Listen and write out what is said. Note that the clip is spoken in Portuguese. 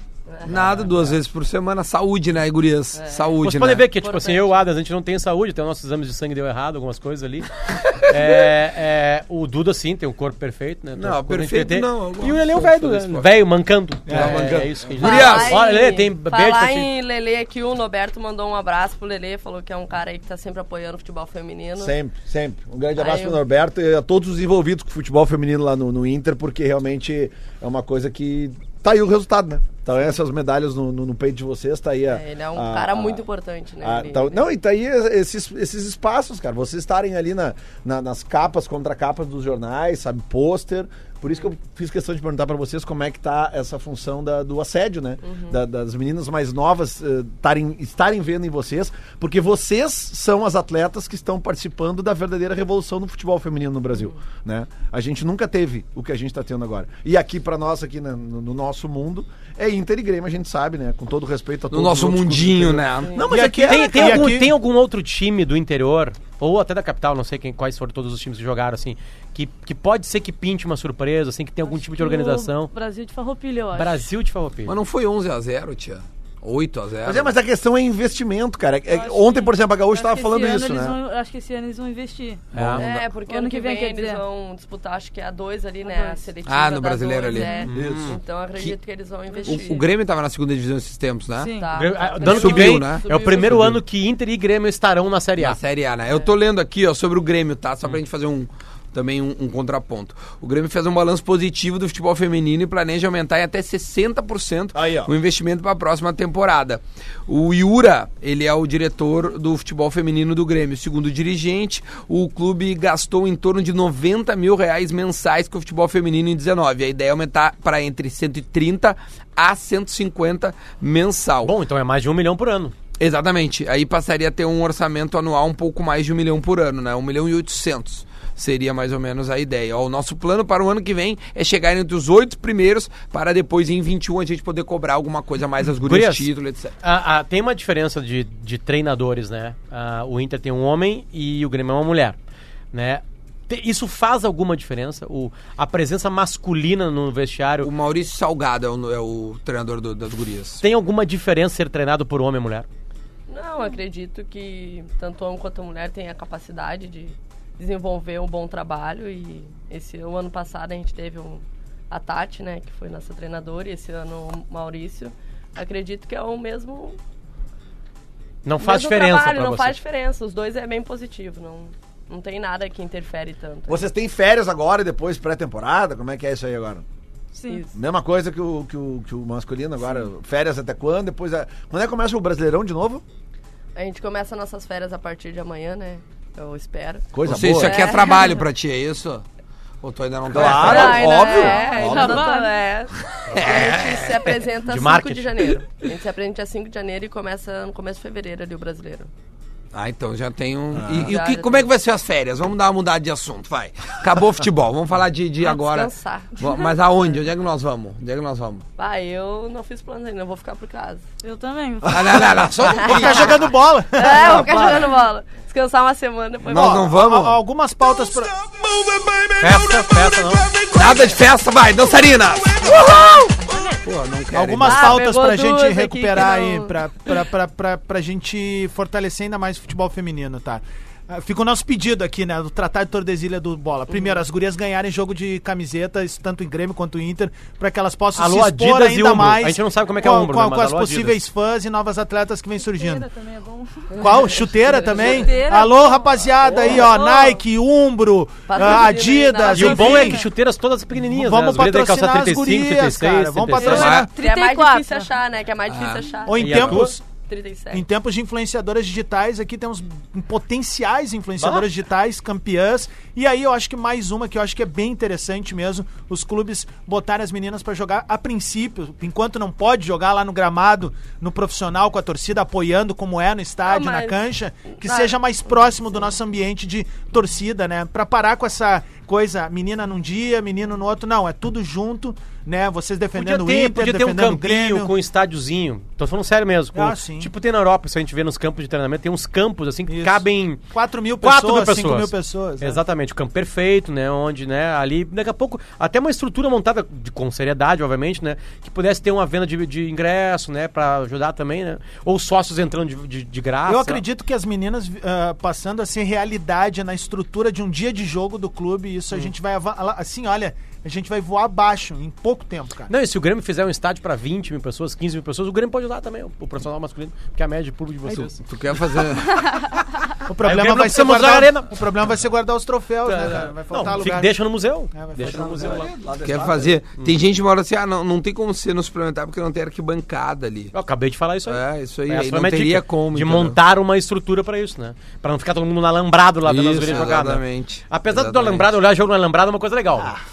Nada duas vezes por semana. Saúde, né, gurias? Saúde, Vocês né? podem ver que, tipo assim, eu e o Adas, a gente não tem saúde, até os nossos exames de sangue deu errado, algumas coisas ali. É, é, o Duda, sim, tem um corpo perfeito, né? Tem Não, um corpo perfeito LGBT. não, eu gosto, E o Lele é um sou- velho, sou né? desse esporte. velho, mancando. É, mancando. é isso que a gente Gurias! Falar Olha, em- Lele, tem beijo pra Falar ti. em Lele aqui, o Roberto mandou um abraço pro Lele, falou que é um cara aí que tá sempre apoiando o futebol feminino. Sempre, sempre. Um grande abraço Aí pro eu- Norberto e a todos os envolvidos com o futebol feminino lá no, no Inter, porque realmente é uma coisa que. Tá aí o resultado, né? Tá aí essas medalhas no, no- no peito de vocês, tá aí a. É, ele é um a- cara a- muito importante, né? a- Ele- tá- não, e tá aí esses, esses espaços, cara. Vocês estarem ali na- na- nas capas, contra capas dos jornais, sabe? Pôster. Por isso que eu fiz questão de perguntar pra vocês como é que tá essa função da- do assédio, né? Uhum. Da- das meninas mais novas eh, tarem- estarem vendo em vocês, porque vocês são as atletas que estão participando da verdadeira revolução no futebol feminino no Brasil, Uhum. né? A gente nunca teve o que a gente está tendo agora. E aqui pra nós, aqui na- no, no nosso mundo, é Inter e Grêmio, a gente sabe, né? Com todo respeito a No todos os nosso outros clubes mundinho, do interior. né? Não, mas E aqui, é, tem, tem cara, e algum, aqui- tem algum outro time do interior, ou até da capital, não sei quem, quais foram todos os times que jogaram, assim, que, que pode ser que pinte uma surpresa, assim, que tem algum tipo de organização. O Brasil de Farroupilha, eu acho. Brasil de Farroupilha. Mas não foi 11x0, tia? 8x0? Mas é, mas a questão é investimento, cara. É- Eu acho ontem, que- por exemplo, a Eu Gaúcho acho estava que falando esse ano isso, eles né? vão- eu acho que esse ano eles vão investir. Bom, É, porque ano, que vem, eles vão disputar, acho que é a 2 ali, né? A dois. seletiva Ah, no da Brasileiro dois, ali. É. Então eu acredito que eles vão investir. o, o Grêmio tava na segunda divisão esses tempos, né? Sim. Tá. Grêmio- ah, Tá. do ano que Subiu, vem, né? é o primeiro ano que Inter e Grêmio estarão na Série A. Na Série A, né? Eu tô lendo aqui, ó, sobre o Grêmio, tá? Só pra gente fazer um também um, um contraponto. O Grêmio fez um balanço positivo do futebol feminino e planeja aumentar em até 60% Aí, ó. o investimento para a próxima temporada. O Iura, ele é o diretor do futebol feminino do Grêmio. Segundo o dirigente, o clube gastou em torno de 90 mil reais mensais com o futebol feminino em 19. A ideia é aumentar para entre 130 a 150 mensal. Bom, então é mais de um milhão por ano. Exatamente. Aí passaria a ter um orçamento anual um pouco mais de um milhão por ano, né? Um milhão e oitocentos seria mais ou menos a ideia. Ó, o nosso plano para o ano que vem é chegar entre os oito primeiros para depois em 21 a gente poder cobrar alguma coisa a mais as gurias, Gurias. título, etc. Ah, ah, tem uma diferença de, de treinadores, né? Ah, o Inter tem um homem e o Grêmio é uma mulher, né? Tem- Te- Isso faz alguma diferença? O, a presença masculina no vestiário O Maurício Salgado é o, é o treinador do- das gurias. tem alguma diferença ser treinado por homem e mulher? Não, acredito que tanto homem quanto mulher tem a capacidade de desenvolver um bom trabalho e esse o ano passado a gente teve um a Tati, né, que foi nossa treinadora, e esse ano o Maurício. Acredito que é o mesmo, Não faz mesmo diferença trabalho, pra não você. faz diferença. Os dois é bem positivo, não não tem nada que interfere tanto. Vocês têm férias agora e depois pré-temporada? Como é que é isso aí agora? Sim. Isso. Mesma coisa que o, que o, que o masculino agora. Férias até quando? Depois. é- Quando é que começa o Brasileirão de novo? A gente começa nossas férias a partir de amanhã, né? Eu espero. Coisa Não sei, boa. isso aqui é É. trabalho pra ti, é isso? Ou tu ainda não tá? Claro, Ah, Ai, né? óbvio, É, óbvio. então, é. A gente se apresenta De 5 marketing. de janeiro. A gente se apresenta dia 5 de janeiro e começa no começo de fevereiro ali o brasileiro. Ah, então já tem um. e e o Já, que, já como é que vai ser as férias? Vamos dar uma mudada de assunto, vai. Acabou o futebol, vamos falar de, de agora. descansar. Vo- Mas aonde? Onde é que nós vamos? Onde é que nós vamos? Ah, eu não fiz planos ainda, eu vou ficar por casa. Eu também. Ah, não, não, não, só um pouquinho. Tá jogando bola. Ah, É, eu vou ficar jogando bola. Descansar uma semana depois. Nós volto. não vamos. Al- Algumas pautas pra. Festa, festa, não. Nada de festa, vai, dançarina! Pô, não quero. Algumas Ah, pautas pegou pra duas gente aqui recuperar que não- aí, pra, pra, pra, pra, pra gente fortalecer ainda mais o futebol feminino, tá? Ah, Fica o nosso pedido aqui, né? Do Tratado de Tordesilha do Bola. Primeiro, as gurias ganharem jogo de camiseta, isso tanto em Grêmio quanto em Inter, pra que elas possam Alô, se expor Adidas e ainda Umbro. mais. A gente não sabe como é que é com, Umbro, com, né? Mas com as alô, Adidas. possíveis fãs e novas atletas que vêm surgindo. também é bom. Qual? Chuteira também? Chuteira. Alô, rapaziada aí, ó. Pô. Nike, Umbro, Patrocina ah, aí, Adidas. E o bom é enfim. que chuteiras todas pequenininhas, né? Vamos As gurias têm calça patrocinar as 35, 36, gurias, cara. Vamos 36. patrocinar. Que é mais 34. difícil achar, né? Que é mais Ah. difícil achar. Ou em E a tempos. É. Em Então, 37. tempos de influenciadoras digitais, aqui temos potenciais influenciadoras digitais, campeãs. E aí eu acho que mais uma que eu acho que é bem interessante mesmo, os clubes botarem as meninas pra jogar a princípio, enquanto não pode jogar lá no gramado, no profissional com a torcida apoiando como é no estádio, Ah, na mas- cancha, que Ah, seja mais próximo do nosso ambiente de torcida, né? Pra parar com essa coisa, menina num dia, menino no outro. Não, é tudo junto, né? Vocês Podia defendendo o ter, Inter, podia ter um defendendo o campinho Grêmio. com um estádiozinho. Tô falando sério mesmo. com- Ah, sim. Tipo, tem na Europa, se a gente vê nos campos de treinamento, tem uns campos assim que Isso. cabem 4 mil pessoas, 4 mil pessoas. 5 mil pessoas. né? Exatamente, o campo perfeito, né? Onde, né, ali, daqui a pouco, até uma estrutura montada de- com seriedade, obviamente, né? Que pudesse ter uma venda de, de ingresso, né? Pra ajudar também, né? Ou sócios entrando de, de, de Ah, graça. Eu acredito que as meninas ah, passando a ser realidade na estrutura de um dia de jogo do clube, Hum. isso a gente vai ava- lá- assim, olha, a gente vai voar abaixo em pouco tempo, cara. Não, e se o Grêmio fizer um estádio pra 20 mil pessoas, 15 mil pessoas, o Grêmio pode usar também, o, o profissional masculino, que é a média de público de vocês. Tu quer fazer. O é Aí o problema Grêmio vai precisa ser mostrar guardar a arena. o problema vai ser guardar os troféus, Tá. né, cara? Vai faltar Não, lugar. fica, deixa no museu. É, vai deixa faltar no museu lá. Quer fazer. Tem gente que mora assim, ah, não, não tem como ser no suplementar porque não tem arquibancada ali. Eu acabei de falar isso aí. É, isso aí, Essa aí foi não a minha teria dica, como. De entendeu? montar uma estrutura pra isso, né? Pra não ficar todo mundo no alambrado lá dando as Isso, gurias jogar, né? exatamente. Apesar do Exatamente. Ah. alambrado, olhar jogo no alambrado é uma coisa legal.